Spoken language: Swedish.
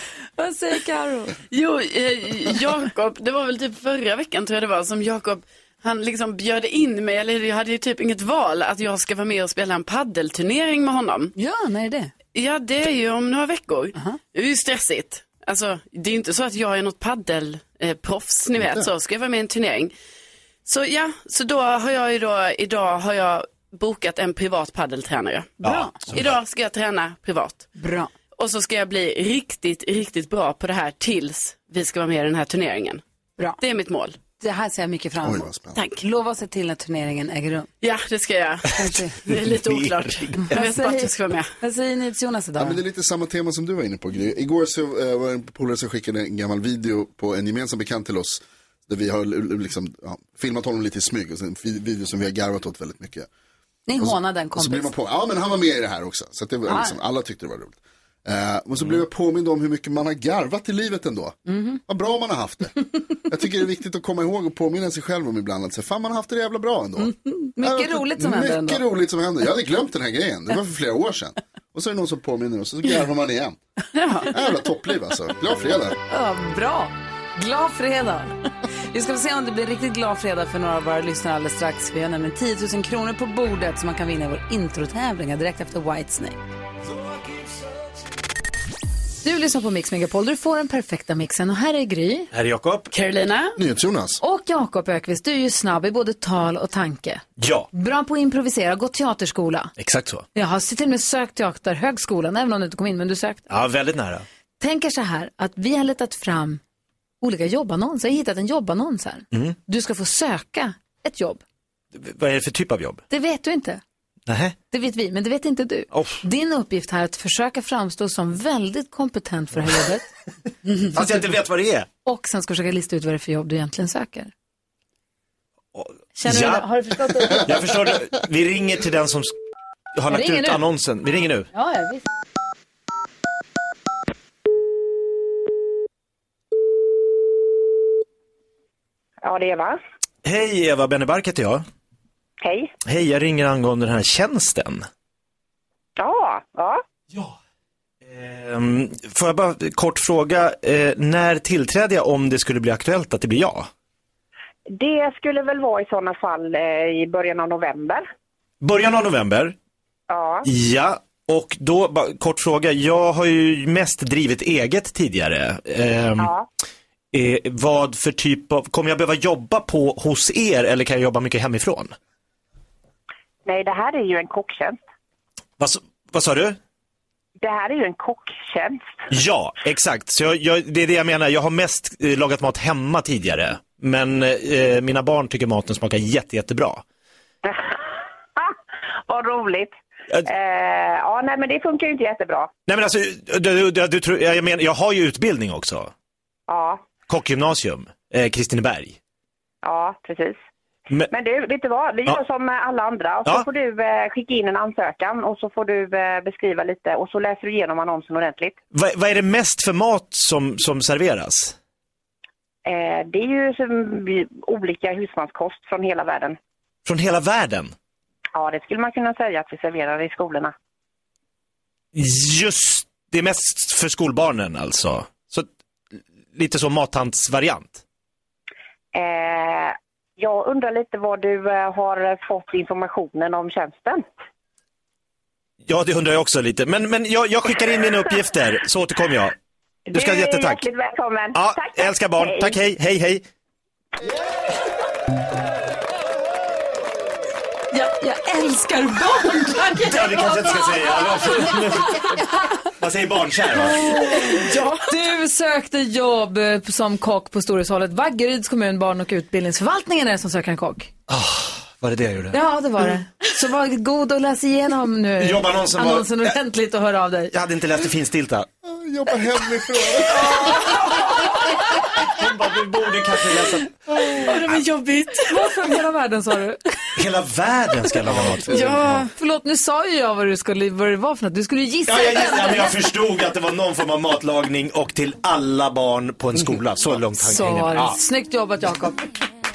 Vad säger Karo? Jo, eh, Jakob, det var väl typ förra veckan tror jag det var som Jakob, han liksom bjöd in mig, eller jag hade ju typ inget val att jag ska vara med och spela en paddelturnering med honom. Ja, när är det? Ja, det är ju om några veckor. Det är ju stressigt. Alltså, det är ju inte så att jag är något paddelproffs, ni vet, så ska jag vara med i en turnering. Så ja, så då har jag ju då, idag har jag bokat en privat paddeltränare. Bra. Idag ska jag träna privat. Bra. Och så ska jag bli riktigt, riktigt bra på det här tills vi ska vara med i den här turneringen. Bra. Det är mitt mål. Det här ser jag mycket fram emot. Tack. Lova sig till när turneringen äger rum. Ja, det ska jag. Det är lite oklart. Jag vet bara att jag ska vara med. Vad säger ni till Jonas Ja, idag? men det är lite samma tema som du var inne på Gry. Igår så eh, var det en polare som skickade en gammal video på en gemensam bekant till oss. Där vi har eh, liksom, ja, filmat honom lite i smyg och sen en fi- video som vi har garvat åt väldigt mycket. Ni hånar den Och kompis. så blev alltså, man på, ja men han var med i det här också. Så att det var, Ah. liksom, alla tyckte det var roligt. Eh, och så blev jag påmind om hur mycket man har garvat i livet ändå. Mhm. Vad bra man har haft det. jag tycker det är viktigt att komma ihåg och påminna sig själv om ibland. Att, så här, fan man har haft det jävla bra ändå. Mm. Mycket Ja, alltså, roligt som händer ändå. Mycket roligt som händer. Jag hade glömt den här grejen. Det var för flera år sedan. Och så är det någon som påminner oss och så garvar man igen. Jävla toppliv alltså. Glad fredag. Ja, bra. Glad fredag. Vi ska få se om det blir riktigt glad fredag för några av våra lyssnare alldeles strax. Vi har nämligen 10 000 kronor på bordet som man kan vinna i vår introtävling direkt efter Whitesnake. Du lyssnar på Mix Megapol, du får den perfekta mixen och här är Gry. Här är Jakob. Carolina? NyhetsJonas. Och Jakob Ökvist, du är ju snabb i både tal och tanke. Ja, Bra på att improvisera, gått teaterskola. exakt så. Jag har till och med sökt teaterhögskolan, även om du inte kom in, men du sökte. Ja, väldigt nära. Tänker så här, att vi har letat fram olika jobbannonser. Jag har hittat en jobbannons här. Mm. Du ska få söka ett jobb. Vad är det för typ av jobb? Det vet du inte. Nähä? Det vet vi, men det vet inte du. Oh. Din uppgift här är att försöka framstå som väldigt kompetent för det Oh. här jobbet. Fast jag inte vet vad det är. Och sen ska försöka lista ut vad det är för jobb du egentligen söker. Känner Oh. Ja. du, har du förstått det? Jag förstår, det. vi ringer till den som s- har lagt ringer nu. ut annonsen. Vi ringer nu. Ja, ja, visst. Ja, det är Eva. Hej, Eva Bennebark heter jag. Hej. Hej, jag ringer angående den här tjänsten. Ja, ja. Ehm, får jag bara kort fråga, eh, när tillträder jag om det skulle bli aktuellt att det blir jag? Det skulle väl vara i sådana fall eh, i början av november. Början av november? Ja, Ja. Och då, bara kort fråga, jag har ju mest drivit eget tidigare. Ehm, ja. eh, vad för typ av, kommer jag behöva jobba på hos er eller kan jag jobba mycket hemifrån? Nej, det här är ju en kocktjänst. Vad, s- vad sa du? Det här är ju en kocktjänst. Ja, exakt. Så jag, jag, det är det jag menar. Jag har mest eh, lagat mat hemma tidigare. Men eh, mina barn tycker maten smakar jätte, jättebra. Ah, vad roligt. Jag, Eh, ja, nej, men det funkar ju inte jättebra. nej men alltså, du, du, du, du, tror- jag, menar, jag har ju utbildning också. Ja, Kockgymnasium, eh, Kristineberg. ja, precis. Men, Men du, vet du vad? Vi Ja. gör som eh, alla andra. Och så Ja. får du eh, skicka in en ansökan och så får du eh, beskriva lite och så läser du igenom annonsen ordentligt. vad, vad är det mest för mat som, som serveras? Eh, det är ju som, vi- olika husmanskost från hela världen. Från hela världen? Ja, det skulle man kunna säga att vi serverar i skolorna. Just, det är mest för skolbarnen alltså. Så, att, lite så mathantsvariant. Eh, jag undrar lite var du eh, har fått informationen om tjänsten. Ja, det undrar jag också lite. Men, men jag, jag skickar in mina uppgifter, så återkommer jag. Du ska ha är jättetack. hjärtligt välkommen. Ja, jag älskar barn. Tack, hej, hej, hej. Jag, jag älskar barn! Ja, det kanske jag inte ska säga. Man säger barnkär, va? Du sökte jobb eh, som kock på Storhushållet. Vaggeryds kommun, barn och utbildningsförvaltningen är det som söker en kock. Var det det jag gjorde? Ja, det var det. Så var god och läs igenom nu Jobbannonsen var- annonsen ordentligt och hör av dig. Jag hade inte läst det finstilta. Jag jobbar hemifrån. Hon bara, du borde kanske läsa. Ja, det var jobbigt. Varför i hela världen sa du? Hela världen ska laga mat för. Ja, Förlåt, nu sa ju jag vad, du skulle, vad det var för något. Du skulle ju gissa. Ja, jag, gissar, men jag förstod att det var någon form av matlagning och till alla barn på en skola. Så långt han Så, hängde med. Ja, Snyggt jobbat Jakob.